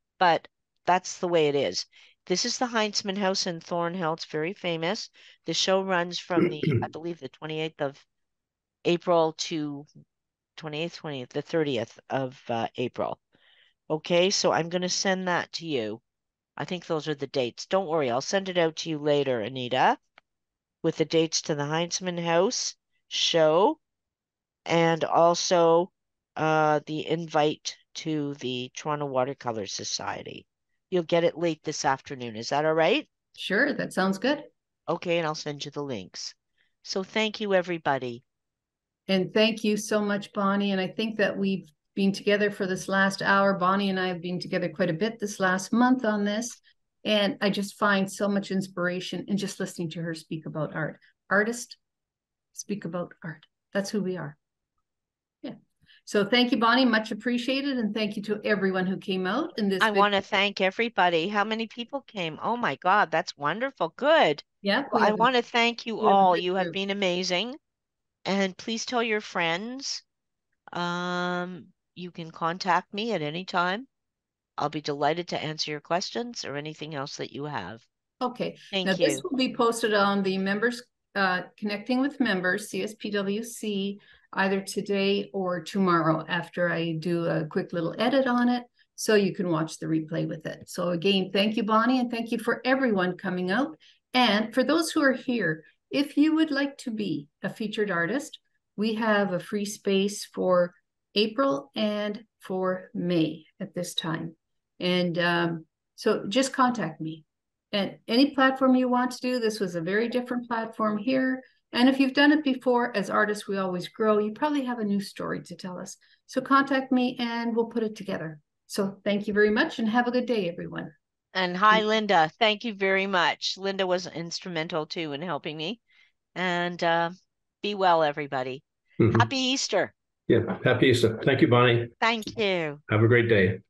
but that's the way it is. This is the Heintzman House in Thornhill. It's very famous. The show runs from the, I believe, the 28th of April to 28th, 20th, the 30th of uh, April. Okay, so I'm going to send that to you. I think those are the dates. Don't worry, I'll send it out to you later, Anita, with the dates to the Heintzman House show and also uh, the invite to the Toronto Watercolor Society. You'll get it late this afternoon. Is that all right? Sure, that sounds good. Okay, and I'll send you the links. So thank you, everybody. And thank you so much, Bonnie. And I think that we've been together for this last hour. Bonnie and I have been together quite a bit this last month on this. And I just find so much inspiration in just listening to her speak about art. Artist, speak about art. That's who we are. Yeah. So thank you, Bonnie. Much appreciated. And thank you to everyone who came out in this. I want to thank everybody. How many people came? Oh my God, that's wonderful. Good. Yeah. Well, I want to thank you all. You have been amazing. And please tell your friends. Um, you can contact me at any time. I'll be delighted to answer your questions or anything else that you have. Okay. Thank Now, you. this will be posted on the members, uh, connecting with members, CSPWC, either today or tomorrow after I do a quick little edit on it. So you can watch the replay with it. So again, thank you, Bonnie, and thank you for everyone coming out. And for those who are here, if you would like to be a featured artist, we have a free space for April and for May at this time. And um, so just contact me. And any platform you want to do, this was a very different platform here. And if you've done it before, as artists, we always grow. You probably have a new story to tell us. So contact me and we'll put it together. So thank you very much and have a good day, everyone. And hi, Linda. Thank you very much. Linda was instrumental too in helping me. And uh, be well, everybody. Mhm. Happy Easter. Yeah, happy Easter. Thank you, Bonnie. Thank you. Have a great day.